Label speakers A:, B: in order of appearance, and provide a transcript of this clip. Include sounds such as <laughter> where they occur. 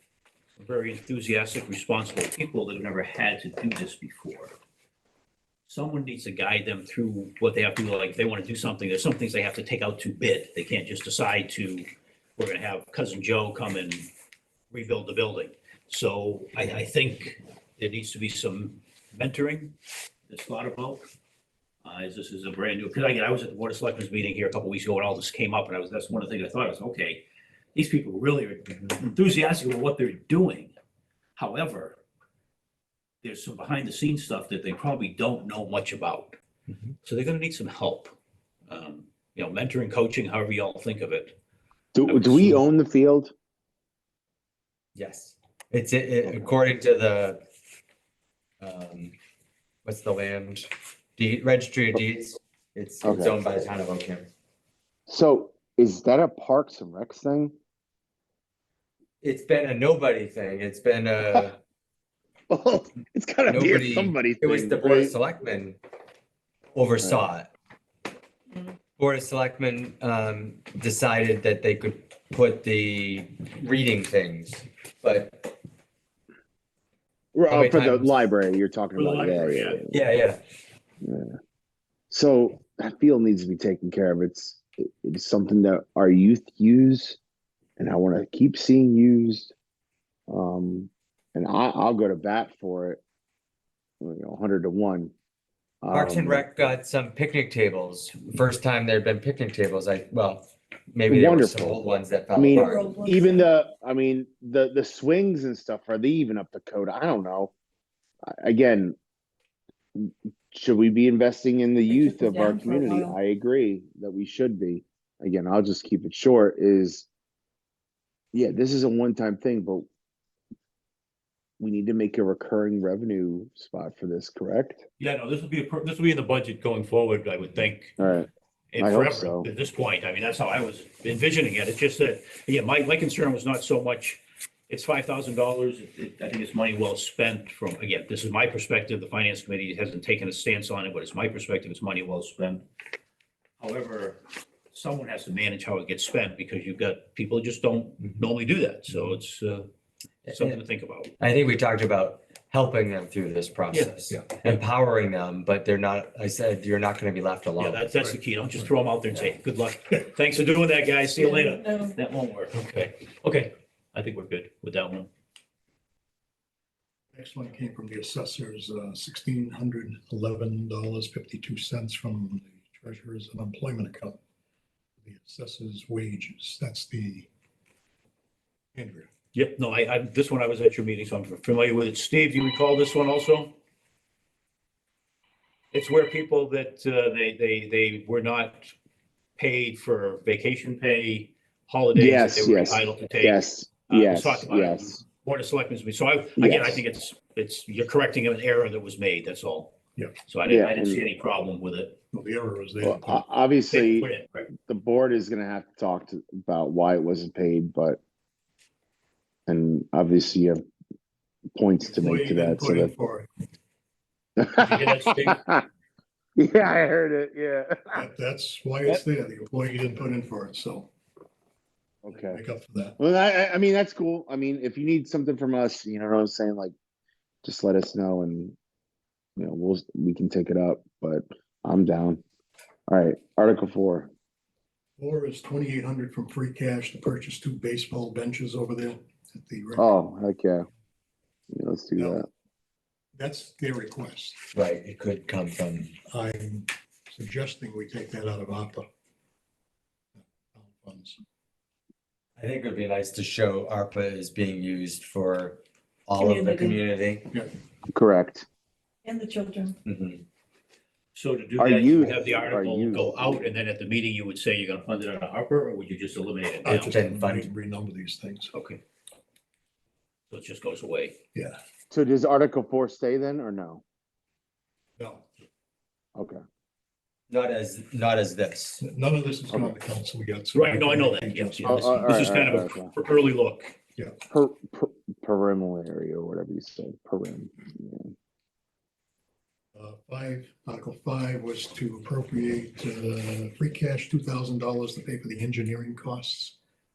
A: very enthusiastic, responsible people that have never had to do this before. Someone needs to guide them through what they have to do, like, if they want to do something, there's some things they have to take out to bid. They can't just decide to, we're gonna have cousin Joe come and rebuild the building. So I, I think there needs to be some mentoring that's thought about. Uh, as this is a brand new, because I, I was at the Board of Selectmen's meeting here a couple weeks ago and all this came up and I was, that's one of the things I thought, I was, okay, these people really are enthusiastic about what they're doing. However, there's some behind the scenes stuff that they probably don't know much about.
B: Mhm.
A: So they're gonna need some help. Um, you know, mentoring, coaching, however y'all think of it. I
C: Do,
A: would
C: do we
A: assume.
C: own the field?
B: Yes, it's, it- it- according to the, um, what's the land deed, registry of deeds? It's, it's
C: Okay.
B: owned by the town of Oakham.
C: So is that a Parks and Recs thing?
B: It's been a nobody thing. It's been a,
C: <laughs> Oh, it's gotta be a
B: Nobody-
C: somebody
B: it was
C: thing,
B: the board of
C: right?
B: selectmen oversaw it. Board of selectmen, um, decided that they could put the reading things, but
C: Right,
B: how many
C: oh, For the
B: times?
C: library, you're talking
A: For the
C: about, yeah,
A: library, yeah.
C: yeah, yeah.
B: yeah, yeah.
C: So that field needs to be taken care of. It's, it- it's something that our youth use and I wanna keep seeing used. Um, and I, I'll go to bat for it. You know, hundred to one.
B: Parks and
C: Um,
B: Rec got some picnic tables. First time there'd been picnic tables, I, well, maybe there were some
C: Wonderful.
B: old ones that
C: I
B: fell
C: mean,
B: apart.
C: even the i mean the the swings and stuff are they even up to code i don't know I- again should we be investing in the
D: They took
C: youth
D: it
C: of our
D: down for a
C: community
D: while.
C: i agree that we should be again i'll just keep it short is yeah this is a one-time thing but we need to make a recurring revenue spot for this correct
A: Yeah, no, this will be, a per- this will be in the budget going forward, I would think.
C: all right
A: And
C: I hope
A: forever,
C: so.
A: at this point, I mean, that's how I was envisioning it, it's just that, yeah, my, my concern was not so much, it's five thousand dollars, I think it's money well spent from, again, this is my perspective, the finance committee hasn't taken a stance on it, but it's my perspective, it's money well spent. However, someone has to manage how it gets spent, because you've got, people just don't normally do that, so it's, uh, something to think about.
B: I think we talked about helping them through this process, empowering them, but they're not, I said, you're not gonna be left
A: Yeah,
B: alone.
A: that's, that's the key, don't just throw them out there and say, good luck, <laughs> thanks for doing that, guys, see you later.
D: No.
A: That won't work. Okay, okay. I think we're good with that one.
E: Next one came from the assessors, uh, sixteen hundred eleven dollars fifty-two cents from the treasurer's unemployment account. The assessors wages, that's the. Andrew,
A: Yep, no, I, I, this one I was at your meeting, so I'm familiar with it. Steve, do you recall this one also? It's where people that, uh, they, they, they were not paid for vacation pay, holidays that
C: Yes,
A: they were
C: yes,
A: entitled to take.
C: yes
A: Uh, we
C: yes
A: talked about it.
C: yes
A: Board of Selectmen's, meeting. so I, again, I
C: Yes.
A: think it's, it's, you're correcting an error that was made, that's all.
E: Yeah.
A: So I didn't,
C: Yeah,
A: I didn't
C: and-
A: see any problem with it.
E: well, the error is there.
C: well, o- obviously
A: Put it, right.
C: the board is gonna have to talk to, about why it wasn't paid, but. And obviously you have points to make to that, so
E: Put in for it.
A: hear that,
C: that. <laughs> Yeah, I heard it, yeah.
E: That- That's why it's there, the employee didn't put in for it, so
C: Okay,
E: make up for that.
C: well, I, I, I mean, that's cool, I mean, if you need something from us, you know what I'm saying, like, just let us know and. You know, we'll, we can take it up, but I'm down. Alright, Article four,
E: Or is twenty-eight hundred from free cash to purchase two baseball benches over there at the. rec-
C: oh, heck yeah. Yeah, let's do that.
E: That's their request.
B: Right, it could come from,
E: I'm suggesting we take that out of ARPA. Funds.
B: I think it would be nice to show ARPA is being used for all of the community.
C: Correct,
D: And the children.
B: Mhm.
A: So to do
C: Are
A: that, you would
C: you-
A: have the
C: are
A: article
C: you-
A: go out, and then at the meeting, you would say you're gonna fund it out of Harper, or would you just eliminate it
E: I
A: now?
E: just
B: then fund-
E: re- renumber these things.
A: Okay. So it just goes away.
E: Yeah,
C: so does Article four stay then, or no?
E: no,
C: Okay.
B: Not as, not as this.
E: none of this is on the council yet. so-
A: Right, no, I know that, yeah, yeah,
C: Oh, oh,
A: this- this is
C: alright,
A: kind of
C: alright,
A: a
C: okay.
A: pr- early look.
C: Per, per, perimal area or whatever you said, perim. yeah.
E: Uh, Five, Article five was to appropriate uh, free cash, two thousand dollars to pay for the engineering costs.